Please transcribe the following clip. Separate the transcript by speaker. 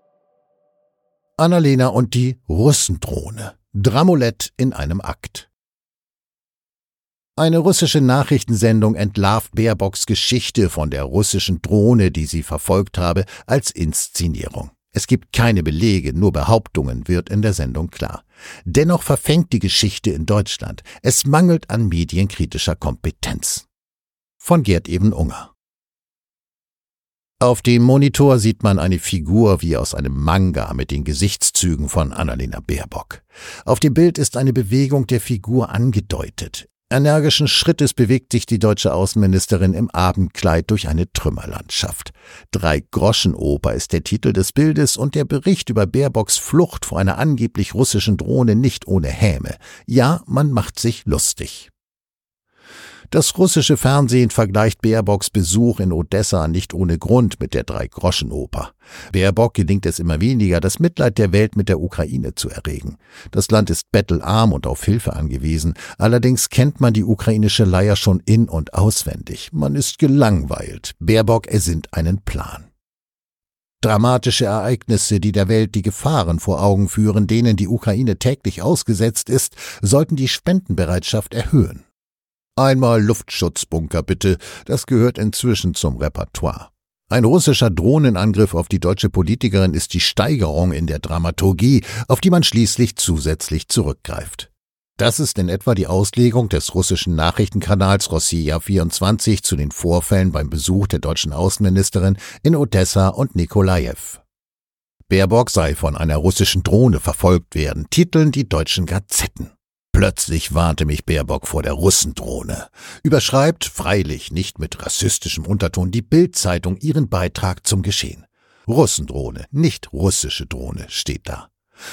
Speaker 1: Annalena und die Russendrohne. Dramolett in einem Akt. Eine russische Nachrichtensendung entlarvt Baerbocks Geschichte von der russischen Drohne, die sie verfolgt habe, als Inszenierung. Es gibt keine Belege, nur Behauptungen, wird in der Sendung klar. Dennoch verfängt die Geschichte in Deutschland. Es mangelt an medienkritischer Kompetenz. Von Gerd Eben Unger. Auf dem Monitor sieht man eine Figur wie aus einem Manga mit den Gesichtszügen von Annalena Baerbock. Auf dem Bild ist eine Bewegung der Figur angedeutet. Energischen Schrittes bewegt sich die deutsche Außenministerin im Abendkleid durch eine Trümmerlandschaft. Drei Groschenoper ist der Titel des Bildes und der Bericht über Baerbocks Flucht vor einer angeblich russischen Drohne nicht ohne Häme. Ja, man macht sich lustig. Das russische Fernsehen vergleicht Baerbocks Besuch in Odessa nicht ohne Grund mit der Drei-Groschen-Oper. Baerbock gelingt es immer weniger, das Mitleid der Welt mit der Ukraine zu erregen. Das Land ist bettelarm und auf Hilfe angewiesen. Allerdings kennt man die ukrainische Leier schon in- und auswendig. Man ist gelangweilt. Baerbock ersinnt einen Plan. Dramatische Ereignisse, die der Welt die Gefahren vor Augen führen, denen die Ukraine täglich ausgesetzt ist, sollten die Spendenbereitschaft erhöhen. Einmal Luftschutzbunker bitte, das gehört inzwischen zum Repertoire. Ein russischer Drohnenangriff auf die deutsche Politikerin ist die Steigerung in der Dramaturgie, auf die man schließlich zusätzlich zurückgreift. Das ist in etwa die Auslegung des russischen Nachrichtenkanals Rossiya 24 zu den Vorfällen beim Besuch der deutschen Außenministerin in Odessa und Nikolajew. Baerbock sei von einer russischen Drohne verfolgt werden, titeln die deutschen Gazetten. Plötzlich warnte mich Baerbock vor der Russendrohne. Überschreibt, freilich nicht mit rassistischem Unterton, die Bildzeitung ihren Beitrag zum Geschehen. Russendrohne, nicht russische Drohne, steht da.